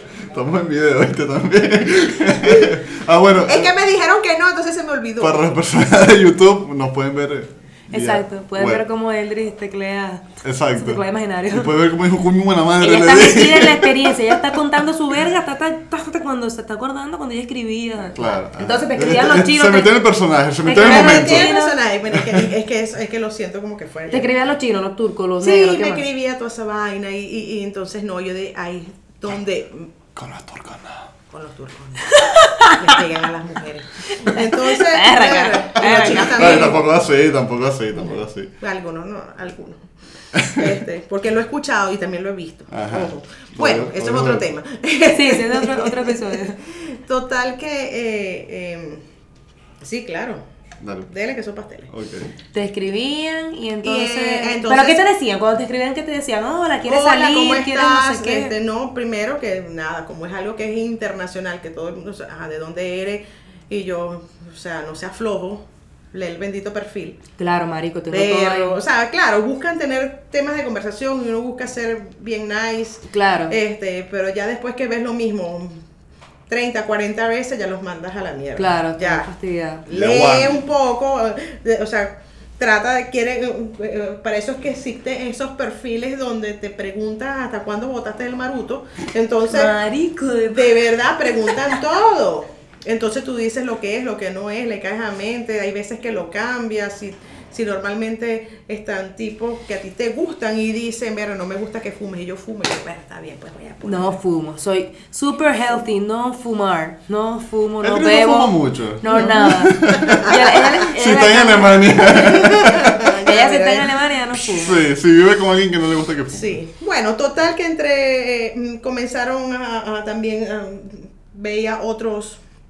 Estamos en video este también. ah, bueno. Es que me dijeron que no, entonces se me olvidó. Para las personas de YouTube nos pueden ver. eh, vía Exacto. Puedes web. ver cómo Eldris teclea. Exacto. su teclado imaginario. Y pueden ver cómo dijo coño buena madre. Ella está le di". metida en la experiencia, ella está contando su verga, está, está- está- está- cuando se está acordando cuando ella escribía. Claro. ajá. Entonces te escribían los Eh, chinos. Se te- metió en el personaje, se metió en el Te Me momento. metí en el momento. personaje, bueno, es que, es que, es- es que lo siento como que fue. ayer. Te escribían los chinos, los turcos, los Sí, negros. ¿qué me más? escribía toda esa vaina y, y- y entonces no, yo de ahí donde Con las turcanas. con los turcos. ¿no? Le pegan a las mujeres. Entonces, Verga, verga, y verga. las chicas Ay, también. tampoco así, tampoco así, tampoco así. Algunos, no, algunos. Este, porque lo he escuchado y también lo he visto. Ajá. Ojo. Bueno, Bueno, eso es bueno, otro bueno. tema. Sí, ese es otro, otro episodio. Total que. eh, em, sí, claro. Dale. Dele que son pasteles. Ok. Te escribían y entonces... eh, entonces- ¿Pero qué te decían? Cuando te escribían, ¿qué te decían? Hola, ¿quieres Hola, salir? ¿cómo ¿Quieres no estás? sé qué? Este, no, primero que nada, como es algo que es internacional, que todo el mundo sabe ajá, de dónde eres, y yo, o sea, no seas flojo, lee el bendito perfil. Claro, marico, tengo Pero, todo o ahí. sea, claro, buscan tener temas de conversación y uno busca ser bien nice, Claro. este, pero ya después que ves lo mismo 30, 40 veces, ya los mandas a la mierda. claro, ya. ya. fastidiado. Le Lee aguanto. un poco, eh, de- o sea, trata de, quiere, eh, eh, para eso es que existen esos perfiles donde te preguntas hasta cuándo votaste el maruto, entonces Marico de... de verdad preguntan todo. Entonces tú dices lo que es, lo que no es, le caes a mente, hay veces que lo cambias, si, si normalmente están tipos que a ti te gustan y dicen, mira, no me gusta que fumes, y yo fumo, y yo, bueno, está bien, pues voy a poner. No fumo, soy super healthy, no fumar, no fumo, no Edri no bebo. fuma mucho. No, nada. Ella- ella- Si ella- está en Alemania. Ella si está en Alemania, no fuma. Sí, si vive con alguien que no le gusta que fume. Sí, bueno, total que entre eh, mm, comenzaron a, a también am, veía otros